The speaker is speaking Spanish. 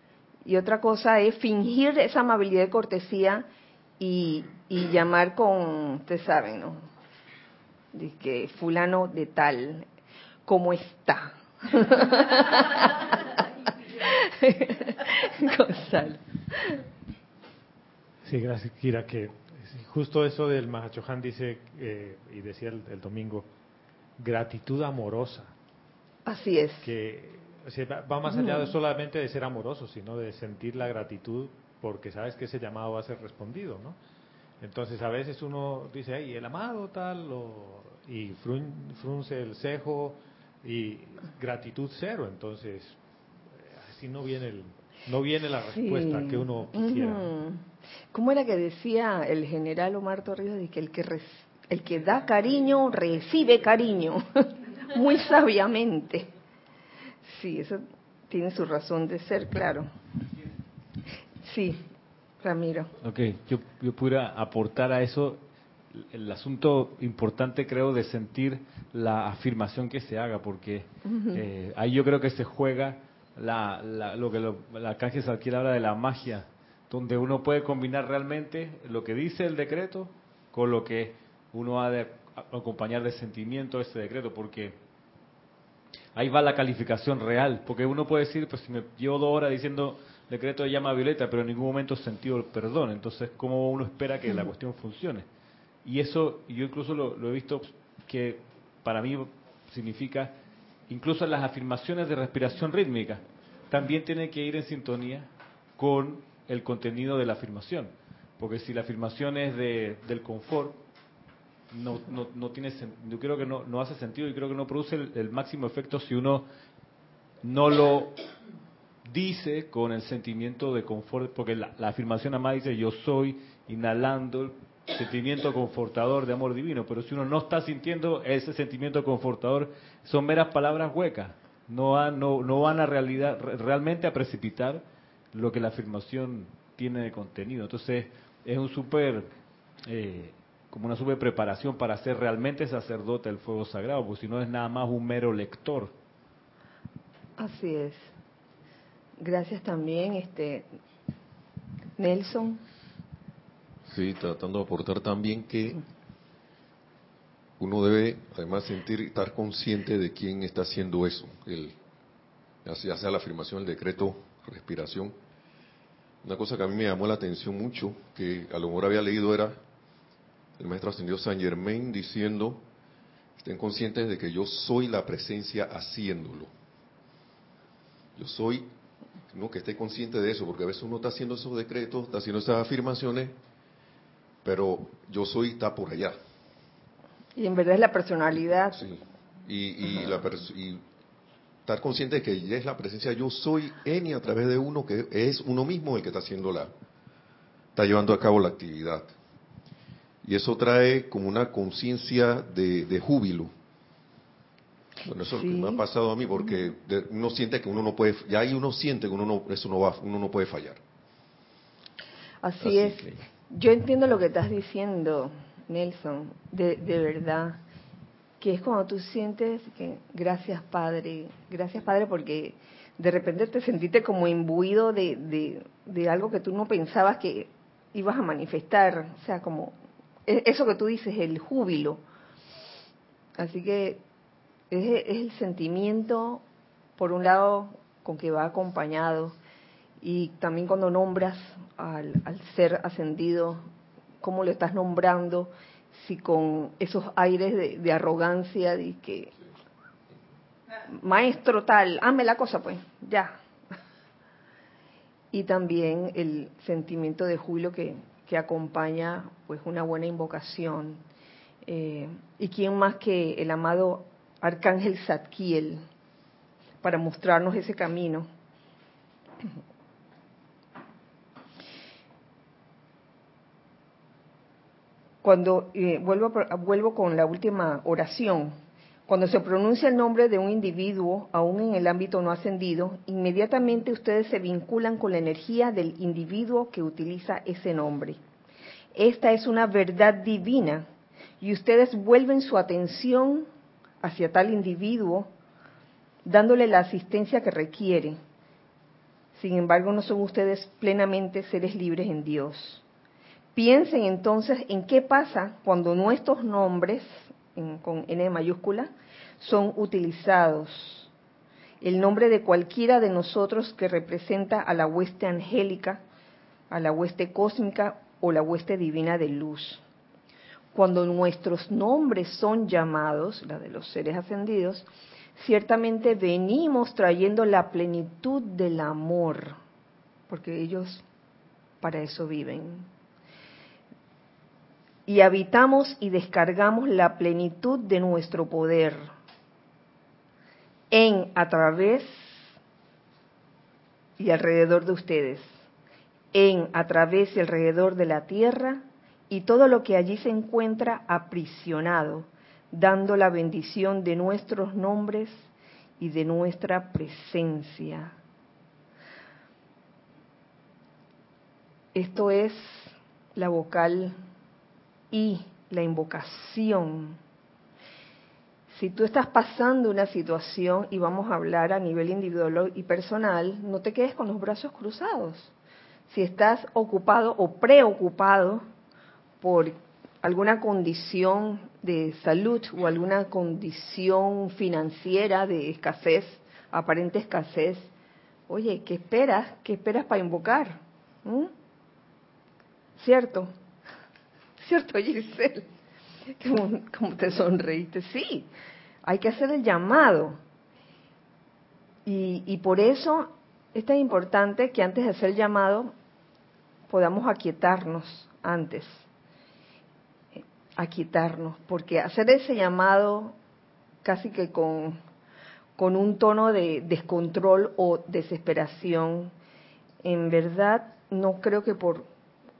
y otra cosa es fingir esa amabilidad y cortesía y, llamar con, ustedes saben, ¿no? Dice que fulano de tal, ¿cómo está? Gonzalo. Sí, gracias, Kira, que justo eso del Mahachohan dice, eh, y decía el, domingo, gratitud amorosa. Así es. Que va más allá de solamente de ser amoroso, sino de sentir la gratitud porque sabes que ese llamado va a ser respondido, ¿no? Entonces a veces uno dice, ay, el amado tal, y frunce el cejo y gratitud cero, entonces así no viene el, no viene la respuesta que uno quisiera. ¿Cómo era que decía el general Omar Torrijos? De que el que, el que da cariño recibe cariño, muy sabiamente. Sí, eso tiene su razón de ser, claro. Sí, Ramiro. Ok, yo, yo pudiera aportar a eso el asunto importante, creo, de sentir la afirmación que se haga, porque eh, ahí yo creo que se juega la, lo que lo, la Arcángel Salquiel habla de la magia, donde uno puede combinar realmente lo que dice el decreto con lo que uno ha de acompañar de sentimiento a ese decreto, porque ahí va la calificación real, porque uno puede decir, pues si me llevo dos horas diciendo decreto de llama violeta, pero en ningún momento sentido el perdón. Entonces, ¿cómo uno espera que la cuestión funcione? Y eso, yo incluso lo, he visto que para mí significa, incluso las afirmaciones de respiración rítmica, también tiene que ir en sintonía con el contenido de la afirmación. Porque si la afirmación es de, del confort, no, no, no tiene yo creo que no, no hace sentido y creo que no produce el máximo efecto si uno no lo dice con el sentimiento de confort, porque la, afirmación amada dice yo soy, inhalando el sentimiento confortador de amor divino, pero si uno no está sintiendo ese sentimiento confortador, son meras palabras huecas, no, no, no van a realidad, realmente a precipitar lo que la afirmación tiene de contenido. Entonces es un súper, eh, como una super preparación para ser realmente sacerdote del fuego sagrado, porque si no es nada más un mero lector. Así es. Gracias también, este, Nelson. Sí, tratando de aportar también que uno debe además sentir, estar consciente de quién está haciendo eso, el, ya sea la afirmación, el decreto, respiración. Una cosa que a mí me llamó la atención mucho, que a lo mejor había leído, era el maestro ascendido Saint Germain diciendo, estén conscientes de que yo soy la presencia haciéndolo. Yo soy, no que esté consciente de eso, porque a veces uno está haciendo esos decretos, está haciendo esas afirmaciones, pero yo soy está por allá. Y en verdad es la personalidad. Sí. Y, la y estar consciente de que ya es la presencia yo soy en y a través de uno que es uno mismo el que está haciendo la, está llevando a cabo la actividad. Y eso trae como una conciencia de, júbilo. Bueno, eso me ha pasado a mí porque uno siente que uno no puede, ya ahí uno siente que uno no, eso no va, uno no puede fallar. Así, es. Yo entiendo lo que estás diciendo, Nelson, de, de verdad que es cuando tú sientes que gracias Padre, gracias Padre porque de repente te sentiste como imbuido de, de, algo que tú no pensabas que ibas a manifestar, o sea, como e, eso que tú dices, el júbilo. Así que es, el sentimiento, por un lado, con que va acompañado, y también cuando nombras al, al ser ascendido, cómo lo estás nombrando, si con esos aires de, arrogancia, de que maestro tal, hazme la cosa pues, ya. Y también el sentimiento de júbilo que, que acompaña pues una buena invocación. Eh, y quién más que el amado Arcángel Zadkiel para mostrarnos ese camino. cuando eh, vuelvo, vuelvo con la última oración, cuando se pronuncia el nombre de un individuo, aún en el ámbito no ascendido, inmediatamente ustedes se vinculan con la energía del individuo que utiliza ese nombre. Esta es una verdad divina y ustedes vuelven su atención hacia tal individuo dándole la asistencia que requiere. Sin embargo, no son ustedes plenamente seres libres en Dios. Piensen entonces en qué pasa cuando nuestros nombres, con N mayúscula, son utilizados. El nombre de cualquiera de nosotros que representa a la hueste angélica, a la hueste cósmica o la hueste divina de luz. Cuando nuestros nombres son llamados, la de los seres ascendidos, ciertamente venimos trayendo la plenitud del amor, porque ellos para eso viven. Y habitamos y descargamos la plenitud de nuestro poder en, a través y alrededor de ustedes, en, a través y alrededor de la tierra y todo lo que allí se encuentra aprisionado, dando la bendición de nuestros nombres y de nuestra presencia. Esto es la vocal y la invocación. Si tú estás pasando una situación y vamos a hablar a nivel individual y personal, no te quedes con los brazos cruzados. Si estás ocupado o preocupado por alguna condición de salud o alguna condición financiera de escasez, aparente escasez, oye, ¿qué esperas? ¿Qué esperas para invocar? ¿Mm? ¿Cierto? ¿Cierto, Giselle? Como, te sonreíste. Sí, hay que hacer el llamado. Y, y por eso es tan importante que antes de hacer el llamado podamos aquietarnos antes. Aquietarnos, porque hacer ese llamado casi que con, con un tono de descontrol o desesperación, en verdad no creo que por